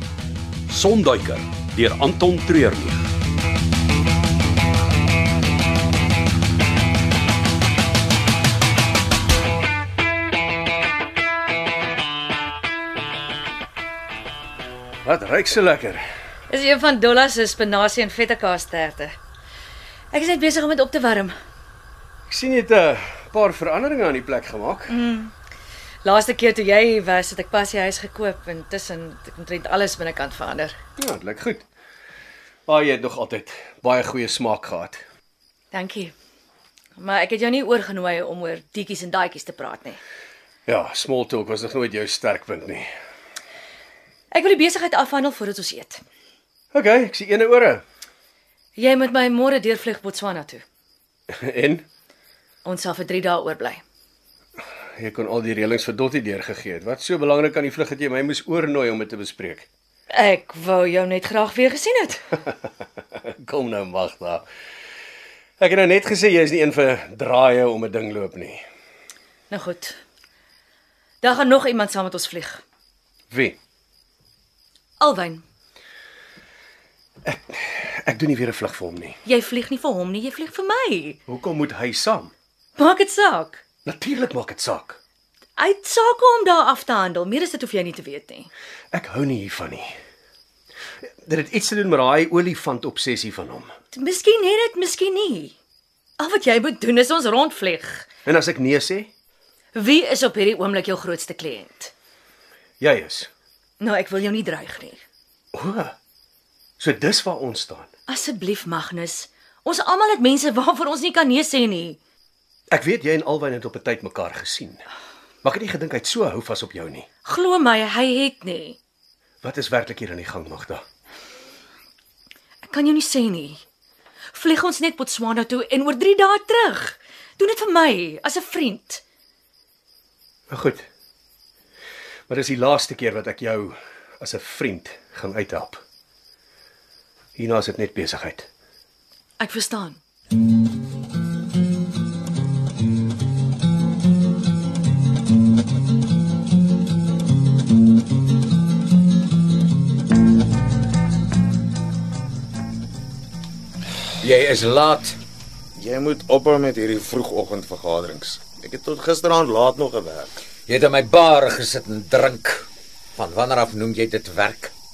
Sonduiker deur Anton Treurnig. Wat ruik so lekker. Dis een van Dolla se spinasie en vettekaastertte. Ek is net besig om dit op te warm. Ek sien jy het 'n paar veranderinge aan die plek gemaak. Mm. Laaste keer toe jy hier was, het ek pas die huis gekoop en tussen het ek omtrent alles binnekant verander. Ja, dit lyk goed. Maar jy het nog altyd baie goeie smaak gehad. Dankie. Maar ek het jou nie oorgenooi om oor dieetjies en daadjies te praat nie. Ja, small talk was nog nooit jou sterkpunt nie. Ek wil die besigheid afhandel voordat ons eet. OK, ek sien ene ore. Jy moet my môre deurvlieg Botswana toe. en Ons sal vir 3 dae oorbly. jy kon al die reëlings vir Dottie deurgegee het. Wat so belangrik aan die vlug het jy my moes oornooi om dit te bespreek. Ek wou jou net graag weer gesien het. Kom nou, Magda. Ek het nou net gesê jy is nie een vir draaie om 'n ding loop nie. Nou goed. Daar gaan nog iemand saam met ons vlieg. Wie? Alwyn, Ek doen nie weer 'n vlug vir hom nie. jy vlieg nie vir hom nie, jy vlieg vir my. Hoekom moet hy saam? Maak dit saak. Natuurlik maak dit saak. Uit sake om daar af te handel. Meer as dit hoef jy nie te weet nie. Ek hou nie hiervan nie. Dit het iets te doen met daai olifant obsessie van hom. T- Miskien het dit, miskien nie. Al wat jy moet doen is ons rondvlieg. En as ek nee sê, Wie is op hierdie oomblik jou grootste kliënt? jy is. Nou ek wil jou nie dreig nie. O. So dis waar ons staan. Asseblief Magnus, ons almal het mense waarvoor ons nie kan nee sê nie. Ek weet jy en Alwyn het op 'n tyd mekaar gesien. Maar ek het nie gedink hy't so hou vas op jou nie. Glo my, hy het nie. Wat is werklik hier aan die gang, Magda? Ek kan jou nie sê nie. Vlieg ons net Botswana toe en oor 3 dae terug. Doen dit vir my as 'n vriend. Nou goed. Maar dis die laaste keer wat ek jou as 'n vriend gaan uithelp. Hierna is dit net besigheid. Ek verstaan. Jy is laat. Jy moet ophou met hierdie vroegoggendvergaderings. Ek het tot gisteraand laat nog gewerk. Jy het aan my bar gesit en drink. Van wanneer af noem jy dit werk?